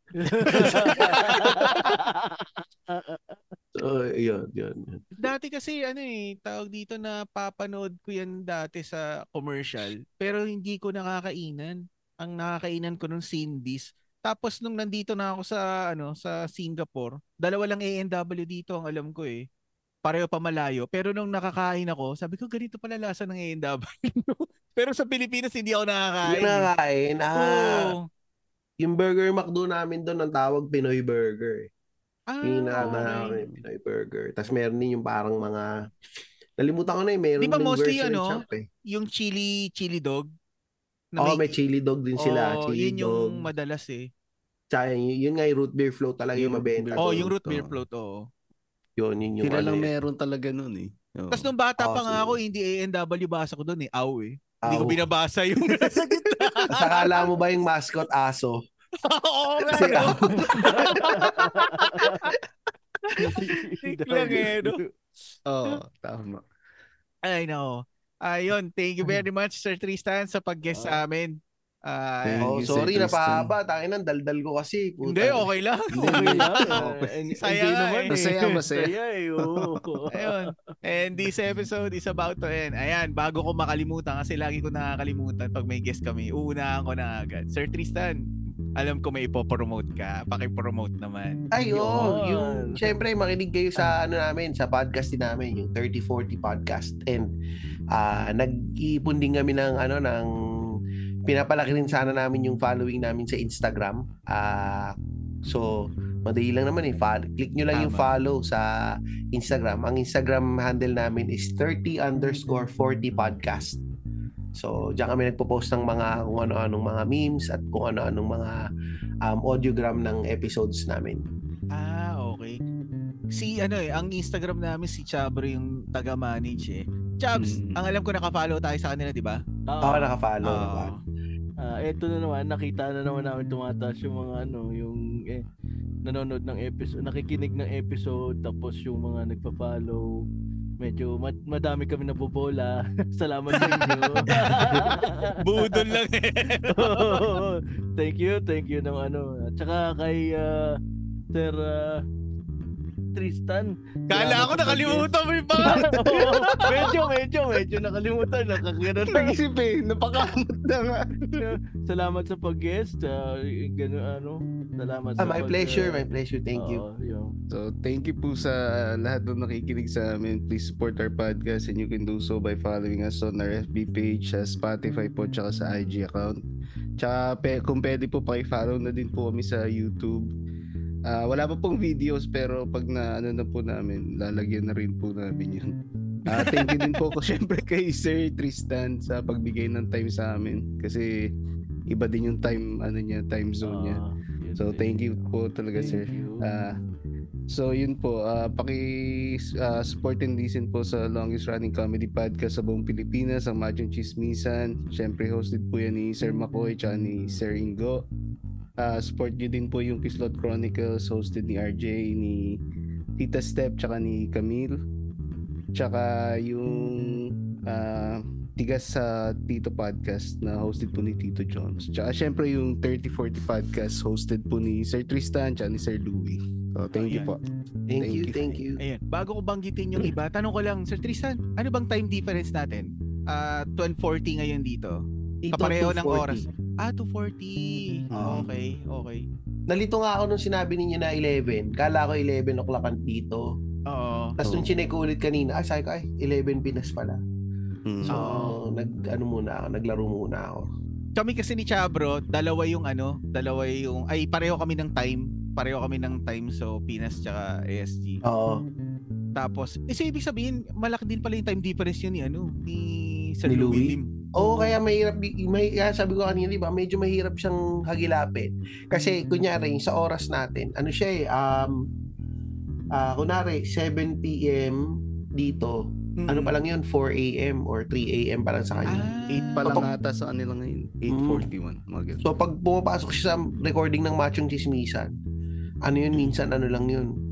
So, yun, yun. yun. dati kasi ano eh, tawag dito na papanood ko yan dati sa commercial, pero hindi ko nakakainan. Ang nakakainan ko nung Cindy's. Tapos nung nandito na ako sa ano sa Singapore, dalawa lang ANW dito ang alam ko eh. Pareho pa malayo. Pero nung nakakain ako, sabi ko ganito pala lasa ng ANW. pero sa Pilipinas hindi ako nakakain. Yung nakakain, ah, Oo. yung burger McDo namin doon, ang tawag Pinoy Burger. eh. Ah, Yung inaano okay. namin, Pinoy Burger. Tapos meron din yung parang mga, nalimutan ko na eh, meron Di ba din mostly version ano? shop eh. Yung chili chili dog. na Oo, may chili dog din sila. Oo, chili yun dog. yung madalas eh. Tsaka yun, yun nga yung root beer float talaga yung Yung root mabenta. beer Oh, doon. yung root to. beer float, oo. Yun, yun yung Sila ano lang eh. meron talaga nun eh. Oo. Tapos nung bata Oh, pa nga sige. ako, hindi ANW basa ko doon eh. Aw eh. Hindi ko Aw. binabasa yung nasa gitna. Tapos akala mo ba yung mascot aso? Oo nga. eh. Kasi no? aw. Tik lang eh, no? Oo, tama. Ay, nako. Ayun, thank you very much Sir Tristan sa pag-guest sa amin. Ah, Thank oh, you, Sir sorry, Tristan. napahaba. Tangin ang daldal ko kasi. hindi, okay lang. Okay lang. Okay. And- and Saya yun nga naman eh. Masaya, masaya. eh. oo. Ayun. And this episode is about to end. Ayan, bago ko makalimutan kasi lagi ko nakakalimutan pag may guest kami, uunahan ko na agad. Sir Tristan, alam ko may ipopromote ka. Pakipromote naman. Ay, oo. Yun. yung, syempre, makinig kayo sa ano namin, sa podcast din namin, yung 3040 podcast. And ah nag-iipon din kami ng ano, ng pinapalaki rin sana namin yung following namin sa Instagram. ah so, madali lang naman eh. Follow, click nyo lang yung Tama. follow sa Instagram. Ang Instagram handle namin is 30 underscore 40 podcast. So, diyan kami nagpo-post ng mga kung ano-anong mga memes at kung ano-anong mga um, audiogram ng episodes namin. Ah, okay. Si ano eh, ang Instagram namin si Chabro yung taga-manage eh. Chabs, Mm. ang alam ko nakafollow tayo sa kanila, di ba? Oo, Ah, nakafollow. Oo. naman. ah, eto na naman, nakita na naman namin tumataas yung mga ano, yung eh, nanonood ng episode, nakikinig ng episode, tapos yung mga nagpa-follow. Medyo ma- madami kami nabobola. Salamat sa inyo. Budol lang eh. thank you, thank you ng ano. At saka kay ah, Sir ah, Tristan. Kala ko nakalimutan mo yung pangalan. Oo, medyo, medyo, medyo nakalimutan. Nakakirot lang. Naisip eh, napakamot na nga. Salamat sa pag-guest. ah, gano, ano, salamat Ah, sa my pag- pleasure, ah, my pleasure. Thank you. oo, yun. So, thank you po sa lahat ng nakikinig sa amin. Please support our podcast and you can do so by following us on our FB page sa Spotify po tsaka sa IG account. Tsaka pe, kung pwede po, pakifollow na din po kami sa YouTube. Ah, wala pa pong videos pero pag na ano na po namin, lalagyan na rin po namin yun. Ah, thank you din po ko syempre kay Sir Tristan sa pagbigay ng time sa amin kasi iba din yung time ano niya, time zone niya. Ah, yun So din. uh, thank you po talaga Thank sir. you. Ah, So yun po, ah, paki ah, support and listen po sa longest running comedy podcast sa buong Pilipinas, ang Majong Chismisan. Siyempre hosted po yan ni Sir Makoy at ni Sir Ingo. Ah, support nyo din po yung Kislot Chronicles hosted ni RJ, ni Tita Step, tsaka ni Camille. Tsaka yung ah, Tigas sa Tito Podcast na hosted po ni Tito Jones. Tsaka syempre yung 3040 Podcast hosted po ni Sir Tristan tsaka ni Sir Louie. So, thank you Ayan. po. Thank, Thank you, you. thank you. Ayan, bago ko banggitin yung iba, tanong ko lang, Sir Tristan, ano bang time difference natin? Ah, 12.40 ngayon dito. Ito, Kapareho ng 240. oras. Mm. Ah, 2.40. Oo. Okay, okay. Nalito nga ako nung sinabi ninyo na 11. Kala ko 11 o'clock ang dito. Oo. Tapos nung Oo. chinek ko ulit kanina, ay sabi ko, ay, 11 Pinas pala. Hmm. So, Oo. nag, ano muna ako, naglaro muna ako. Kami kasi ni Chabro, dalawa yung ano, dalawa yung, ay pareho kami ng time. Pareho kami ng time, so Pinas tsaka ASG. Oo. Tapos, eh, so ibig sabihin, malaki din pala yung time difference yun ni ano, ni Sir Ni Louie? Louie Lim. Oo, oh, kaya mahirap, may, kaya sabi ko kanina, di ba, medyo mahirap siyang hagilapin. Kasi, kunyari, sa oras natin, ano siya eh, um, ah, kunwari, 7 p.m. dito, Mm. ano pa lang yun, 4 a.m. or 3 a.m. pa lang sa kanya. Ah, 8 pa lang Kapag- ata sa kanila ngayon. Hmm. 8.41. Mga ganun. So, pag pumapasok siya sa recording ng Machong Chismisan, ano yun, minsan, ano lang yun,